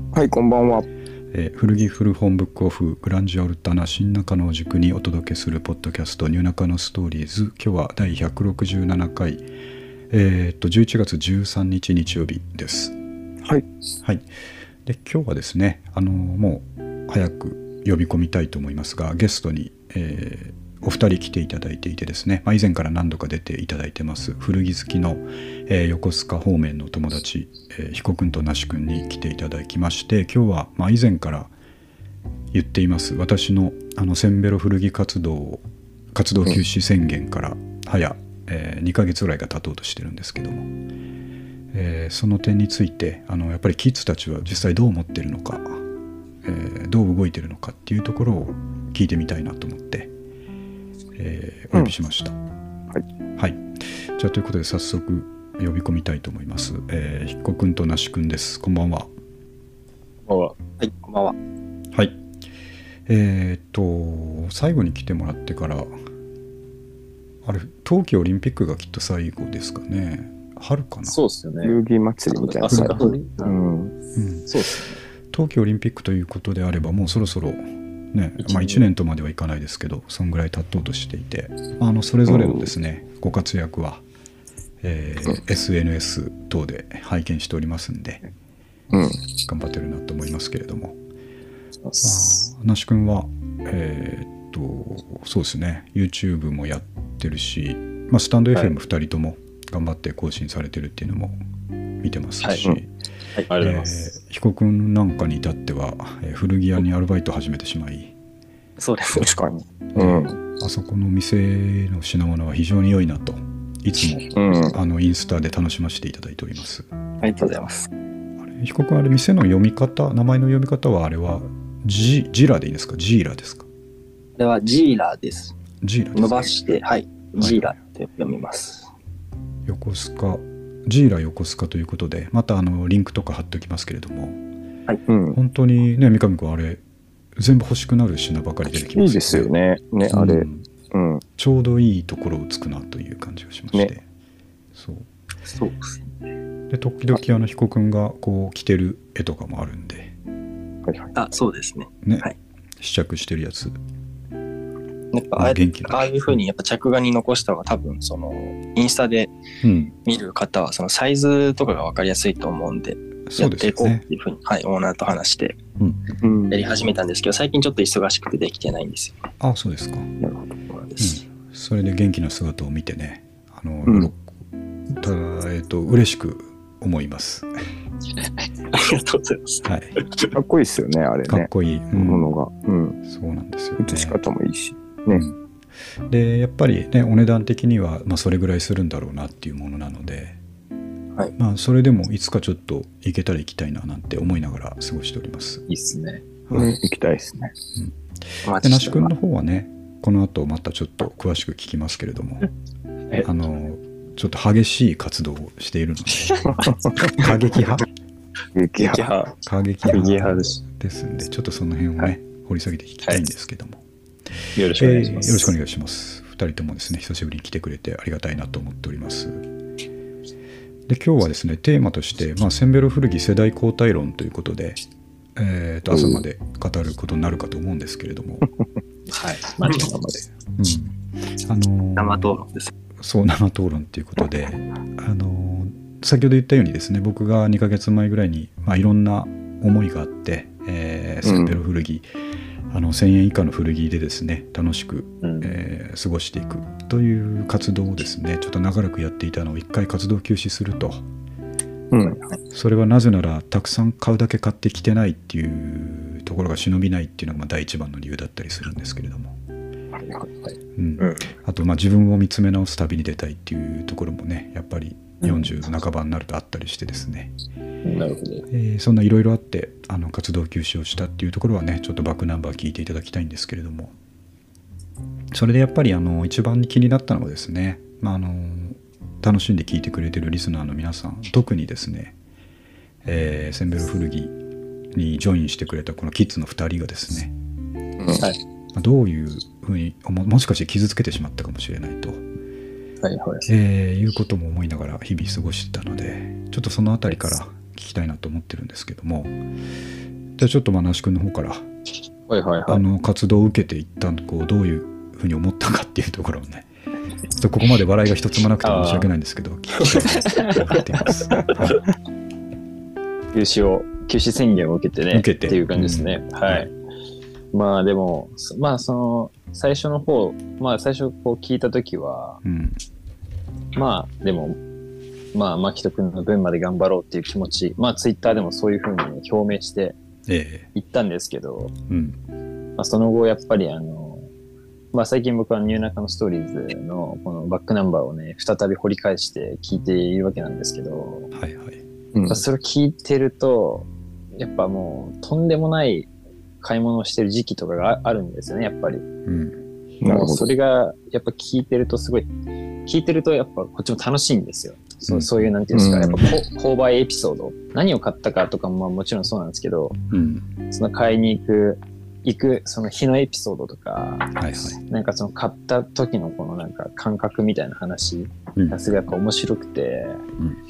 はい、こんばんは。えー古着古本ブックオフグランジオルタナ新中野を軸にお届けするポッドキャスト「ニューナカのストーリーズ」今日は第167回えーっと11月13日日曜日ですはい。はい、で今日はですねあのもう早く呼び込みたいと思いますがゲストに、えーお二人来ていただいていてですね、まあ、以前から何度か出ていただいてます古着好きの、えー横須賀方面の友達、えー彦君と那須君に来ていただきまして今日は、まあ、以前から言っています私のあのセンベロ古着活動を活動休止宣言から早、え2ヶ月ぐらいが経とうとしてるんですけども、えーその点についてあのやっぱりキッズたちは実際どう思ってるのか、えーどう動いてるのかっていうところを聞いてみたいなと思って、えーお呼びしました。はい、じゃあということで早速呼び込みたいと思います。えー、ひっこくんとなしくんです。こんばんは。こんばんは。はい、こんばんは。はい。えーっと最後に来てもらってからあれ冬季オリンピックがきっと最後ですかね。春かな。そうっすよね。遊戯祭りみたいな。あ、そうか。そううん。うんっす冬季オリンピックということであればもうそろそろ、ね一年まあ、1年とまではいかないですけどそんぐらい経とうとしていてあのそれぞれのですね、ご活躍は、えー SNS 等で拝見しておりますんでうん。頑張ってるなと思いますけれども、ね。まあ、那須君はえーっとそうですね YouTube もやってるし、まあ、スタンドはい FM2 人とも頑張って更新されてるっていうのも見てますし。はいはい、ありがとうございます。えー彦君なんかに至っては、えー古着屋にアルバイトを始めてしまい、そうですね。確かに。うん。あそこの店の品物は非常に良いなといつもうん。あのインスタで楽しませていただいておりますありがとうございます。あれ彦君あれ店の読み方名前の読み方はあれはジジラでいいんですかジーラですかこれはジーラです。ジーラですか伸ばして、はい、ジーラって読みます。横須賀ジーラ横須賀ということでまたあのリンクとか貼っておきますけれどもうん。本当にね三上君あれ全部欲しくなる品ばかり出てきいますいですよね。ね、うんあれ。うん。ちょうどいいところをつくなという感じがしまして、そうそうですね。で時々あの彦君がこう着てる絵とかもあるんではいはい。あ、そうですね。ね、はい試着してるやつやっぱああや元気なああいう風にやっぱ着画に残した方が多分そのインスタでうん見る方はそのサイズとかが分かりやすいと思うんでそやうっですていよこうっねていう風にはいオーナーと話してうんやり始めたんですけど最近ちょっと忙しくてできてないんですよ。あそうですかなるほど。そうなんです。それで元気な姿を見てねあの、うん喜たえっと嬉しく思いますはありがとうございます。いかっこいいですよね、あれかっね。こいい、うんものが。うん。そうなんですよ、ね、写し方もいいし。でやっぱりねお値段的には、まあ、それぐらいするんだろうなっていうものなので、はいまあ、それでもいつかちょっと行けたら行きたいななんて思いながら過ごしております。いいっすね。うはん。い行きたいですね。おで待那ちし須ており君ますの方はねこの後またちょっと詳しく聞きますけれども えあのちょっと激しい活動をしているの で過激派激撃派。破過激撃派破です。ですんでちょっとその辺をね、はい掘り下げていきたいんですけども、よろえーよろしくお願いします。2人ともですね、久しぶりに来てくれてありがたいなと思っております。で、今日はですね、テーマとして、まあ、センベロ古着世代交代論ということで、えーと、朝まで語ることになるかと思うんですけれど も、はい。マジでうん、あのー生討論です。そう生討論ということで、あの先ほど言ったようにですね僕が2ヶ月前ぐらいに、まあ、いろんな思いがあって、えーセンベロ古着、あの1,000円以下の古着でですね楽しく、うん。えー過ごしていくという活動をですねちょっと長らくやっていたのを一回活動休止するとうん。それはなぜならたくさん買うだけ買ってきてないっていうところが忍びないっていうのがまあ第一番の理由だったりするんですけれども。はいはいはい。うんうんあとまあ自分を見つめ直す旅に出たいっていうところもねやっぱりうん40半ばになるとあったりしてですね、なるほど。えーそんないろいろあってあの活動休止をしたっていうところはねちょっとバックナンバー聞いていただきたいんですけれどもそれでやっぱりあの一番気になったのはですね、まあ、あの楽しんで聞いてくれてるリスナーの皆さん特にですね、えーセンベロ古着にジョインしてくれたこのキッズの2人がですねはい。どういうふうにももしかして傷つけてしまったかもしれないとはいはい。えーいうことも思いながら日々過ごしてたのでちょっとそのあたりからきたいなと思ってるんですけどもじゃあちょっとまなし君の方からはいはいあはい。の活動を受けて一旦こうどういうふうに思ったかっていうところをねちょっとここまで笑いが一つもなくて申し訳ないんですけど聞きたいと思っています、はい休止を、休止宣言を受けてね。受けてっていう感じですね。うんはい。まあでも、そまあその、最初の方、まあ最初こう聞いた時は、うんまあでも、まあ、牧人君の分まで頑張ろうっていう気持ち、まあツイッターでもそういうふうに表明してえいったんですけど、えうんまあ、その後やっぱりあの、まあ最近僕はニューナカのストーリーズのこのバックナンバーをね、再び掘り返して聞いているわけなんですけど、はいはいうんまあ、それを聞いてると、やっぱもうとんでもない買い物をしてる時期とかがああるんですよね、やっぱり。うんなるもほうそど。れが、やっぱ聞いてるとすごい、聞いてるとやっぱこっちも楽しいんですよ。そううんそういう、なんていうんですか、うんやっぱこ購買エピソード。何を買ったかとかもまあもちろんそうなんですけど、うんその買いに行く、行く、その日のエピソードとか、はいはいなんかその買った時のこのなんか感覚みたいな話うんがすごいやっぱ面白くて、ん